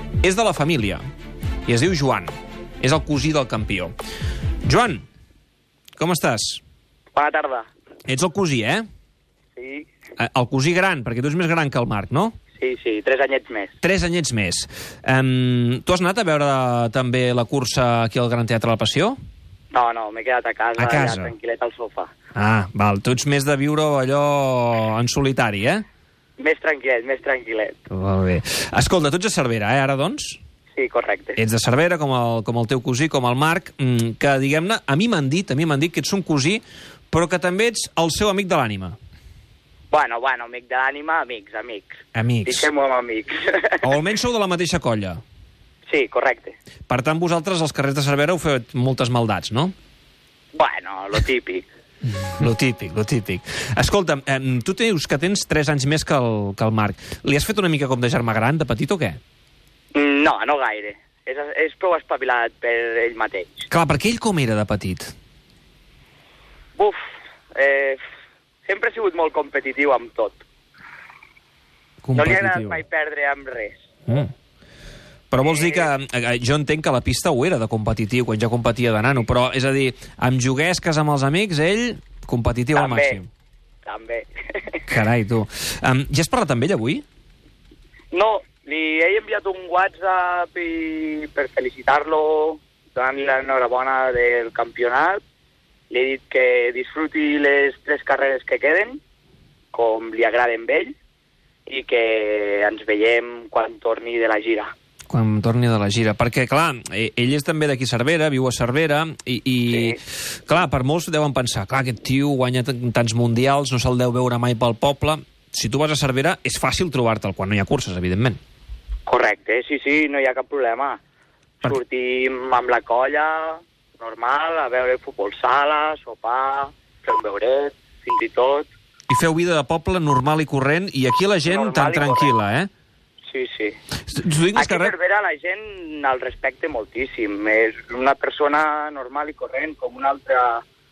És de la família. I es diu Joan. És el cosí del campió. Joan, com estàs? Bona tarda. Ets el cosí, eh? Sí, Eh, El cosí gran, perquè tu ets més gran que el Marc, no? sí, sí, tres anyets més. Tres anyets més. Um, tu has anat a veure també la cursa aquí al Gran Teatre de la Passió? No, no, m'he quedat a casa, A casa. allà, tranquil·let al sofà. Ah, val. Tu ets més de viure allò en solitari, eh? Més tranquil·let, més tranquil·let. Molt bé. Escolta, tu ets de Cervera, eh, ara, doncs? Sí, correcte. Ets de Cervera, com el, com el teu cosí, com el Marc, mm, que, diguem-ne, a mi m'han dit, a mi m'han dit que ets un cosí, però que també ets el seu amic de l'ànima. Bueno, bueno, amic de l'ànima, amics, amics. Amics. Oh. Deixem-ho amb amics. O almenys sou de la mateixa colla. Sí, correcte. Per tant, vosaltres als carrers de Cervera heu fet moltes maldats, no? Bueno, lo típic. Lo típic, lo típic. Escolta'm, eh, tu dius que tens 3 anys més que el, que el Marc. Li has fet una mica com de germà gran, de petit o què? Mm, No, no gaire. És, és prou espavilat per ell mateix. Clar, perquè ell com era de petit? Buf, eh, sempre ha sigut molt competitiu amb tot. No li ha agradat mai perdre amb res. Mm. Però vols dir que... eh, Jo entenc que la pista ho era de competitiu, quan ja competia de nano, però, és a dir, amb juguesques amb els amics, ell, competitiu al també, màxim. també. Carai, tu. Um, ja has parlat amb ell avui? No, li he enviat un WhatsApp i per felicitar-lo, donant-li l'enhorabona del campionat. Li he dit que disfruti les tres carreres que queden, com li agraden a ell, i que ens veiem quan torni de la gira. Quan torni de la gira. Perquè, clar, eh, ell és també d'aquí Cervera, viu a Cervera, i, i sí. clar, per molts deuen pensar, clar, aquest tio guanya tan- tants mundials, no se'l deu veure mai pel poble... Si tu vas a Cervera, és fàcil trobar-te'l quan no hi ha curses, evidentment. Correcte, eh? sí, sí, no hi ha cap problema. Per- Sortim amb la colla, normal, a veure futbol sala, sopar, fer un beuret, fins i tot. I feu vida de poble normal i corrent, i aquí la gent Normal tan i corrent. tranquil·la, eh? Sí, sí. T'ho dic més Aquí que a res... Cervera la gent el respecte moltíssim. És una persona normal i corrent, com una altra...